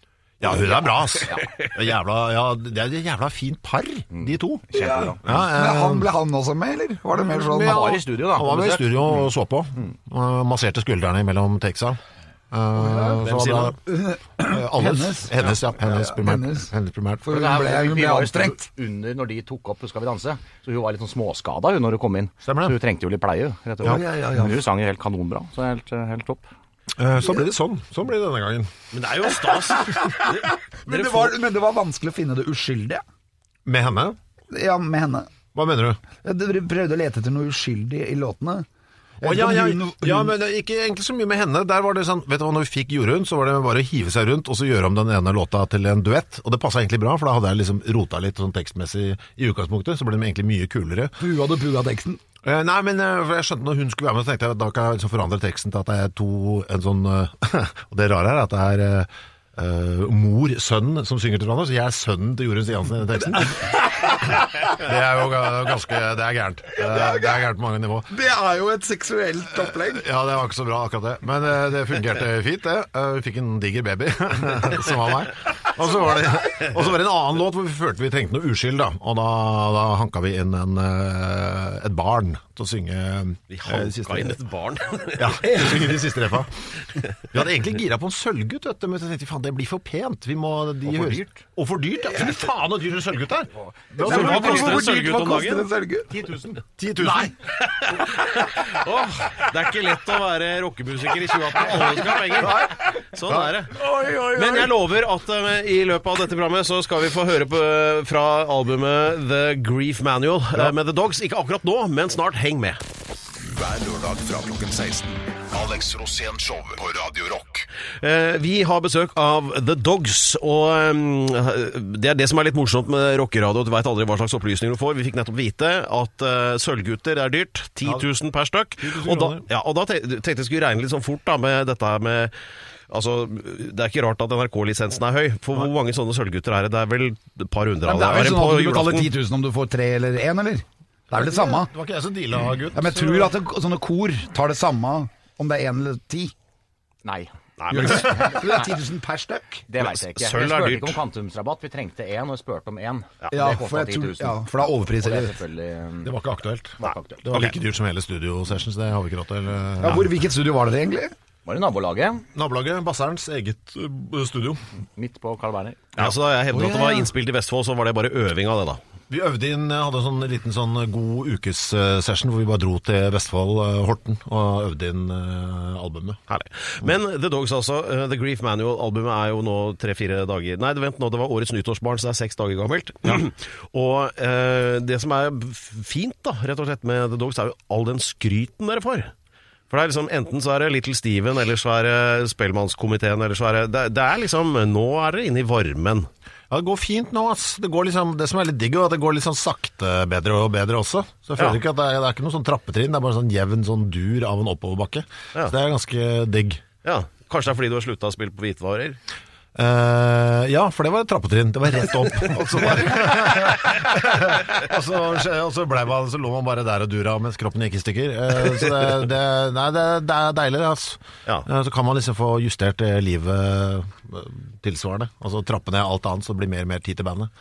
Ja, hun er bra, ass. Det er Jævla, ja, det er et jævla fint par, de to. Kjempebra. Ja, eh, Men han, ble han også med, eller? Var det mer sånn Men han var i studio, da. Han var med i studio og så på. Eh, masserte skuldrene mellom takesa. Eh, så sier var det- Eh, alles. Hennes. hennes. ja. Hennes primært. hennes. Hennes primært. For hun Nei, ble, hun vi ble var jo anstrengt. Under når de tok opp 'Skal vi danse', så hun var litt sånn småskada hun når hun kom inn. Stemmer det. Så hun trengte jo litt pleie. Rett og slett. Ja, ja, ja, ja. Men hun sang jo helt kanonbra, så det er helt, helt topp. Eh, så ble det sånn. Sånn ble det denne gangen. Men det er jo stas. Dere- Men dere det, får- var, men det var vanskelig å finne det uskyldige. Med henne? Ja, med henne. Hva mener du? Dere prøvde å lete etter noe uskyldig i låtene. Jeg Å, vet ja, ikke om ja, hun- hun- ja, men det er ikke egentlig så mye med henne. Der var det sånn, vet du hva, Når vi fikk Jorunn, så var det bare å hive seg rundt og så gjøre om den ene låta til en duett. Og det passa egentlig bra, for da hadde jeg liksom rota litt sånn tekstmessig i utgangspunktet. Så ble de egentlig mye kulere. Pua du pua teksten. Eh, nei, men eh, for jeg skjønte når hun skulle være med, så tenkte jeg at da kan jeg liksom forandre teksten til at det er to en sånn eh, Og det rare er at det er eh, eh, mor, sønn som synger til hverandre, så jeg er sønnen til Jorunn Stiansen i den teksten. Det er jo ga- ganske Det er gærent. Eh, Det er gærent på mange nivå. Det er jo et seksuelt opplegg. Ja, det var ikke så bra akkurat det. Men eh, det fungerte fint, det. Eh, vi fikk en diger baby, som var meg. Og så var, det, og så var det en annen låt hvor vi følte vi trengte noe uskyld, da. Og da, da hanka vi inn en, eh, et barn til å synge Vi eh, hanka siste- inn et barn. Ja, til å synge de siste refa. Vi hadde egentlig gira på en sølvgutt, vet du, men så tenkte vi faen, det blir for pent. Vi må, de Og for høres- dyrt. Og for dyrt, ja. Fy faen så dyr en sølvgutt er! Det var Nei, men sølvgutt. Hva koster en Hvor dyrt sølvgutt om koster dagen? en sølvgutt? 10 000. 10 000. Åh, det er ikke lett å være rockemusiker i 2018. Alle skal ha penger. Sånn er det. Men jeg lover at eh, i løpet av dette programmet så skal vi få høre på, eh, fra albumet The Grief Manual eh, med The Dogs. Ikke akkurat nå, men snart. Heng med. Hver lørdag fra klokken 16. Alex Rosén Show på Radio Rock. Eh, Vi har besøk av The Dogs, og ehm, det er det som er litt morsomt med rockeradio. Du veit aldri hva slags opplysninger du får. Vi fikk nettopp vite at eh, sølvgutter er dyrt. 10 000 per stykk. 10 000 Og da, kroner. ja, og da te- tenkte jeg skulle regne litt sånn fort da, med dette her med Altså, Det er ikke rart at NRK-lisensen er høy. For hvor mange sånne sølvgutter er det? Det er vel et par hundre av Det er det vel sånn på at du betaler julaften? 10 000 om du får tre eller én, eller? Det er vel det samme? Det var ikke jeg som deala, gutt. Ja, men jeg tror at det, sånne kor tar det samme om det er én eller ti. Nei. Nei, Gjør men, det ikke? Jeg tror det er 10 000 per stykk. Det veit jeg ikke. Sølv er Vi spurte dyrt. ikke om kvantumsrabatt, vi trengte én, og vi spurte om én. Ja, det for, kosta jeg 10 tror, 000. ja, for det er overpris. Og det er Eller? selvfølgelig um, Det var ikke aktuelt. var ikke aktuelt. Det var like dyrt som hele studio sessions, det har vi ikke råd til. Ja, hvor, hvilket studio var dere egentlig? Var det nabolaget? Nabolaget, Basserens eget eh, studio. Midt på Carl Berner. ja, så da jeg hevdet at det var innspilt i Vestfold, så var det bare øving av det, da. Vi øvde inn, eh, hadde en sånn liten sånn god ukessession hvor vi bare dro til Vestfold, eh, Horten, og øvde inn eh, albumet. Herlig. Men The Dogs, altså. eh, The Grief Manual-albumet er jo nå tre-fire dager Nei, vent nå, det var årets nyttårsbarn, så det er seks dager gammelt. og eh, det som er fint, da, rett og slett med The Dogs, er jo all den skryten dere får. For det er liksom, Enten så er det Little Steven, eller så er det Spellemannskomiteen, eller så er det, det Det er liksom Nå er dere inne i varmen. Ja, det går fint nå, ass. Det, går liksom, det som er litt digg, er at det går litt sånn sakte bedre og bedre også. Så jeg føler Ja. ikke at det er, det er ikke noe sånn trappetrinn, det er bare sånn jevn sånn dur av en oppoverbakke. Ja. Så det er ganske digg. Ja, Kanskje det er fordi du har slutta å spille på hvitvarer? Eh, ja, for det var et trappetrinn. Det var rett opp. og så, bare- og så, skje- og så, ble man, så lå man bare der og dura mens kroppen gikk i stykker. Eh, så det, det, nei, det, det er deilig, det. Altså. Ja. Eh, så kan man liksom få justert eh, livet eh, tilsvarende. Altså trappe ned alt annet, så det blir mer og mer tid til bandet.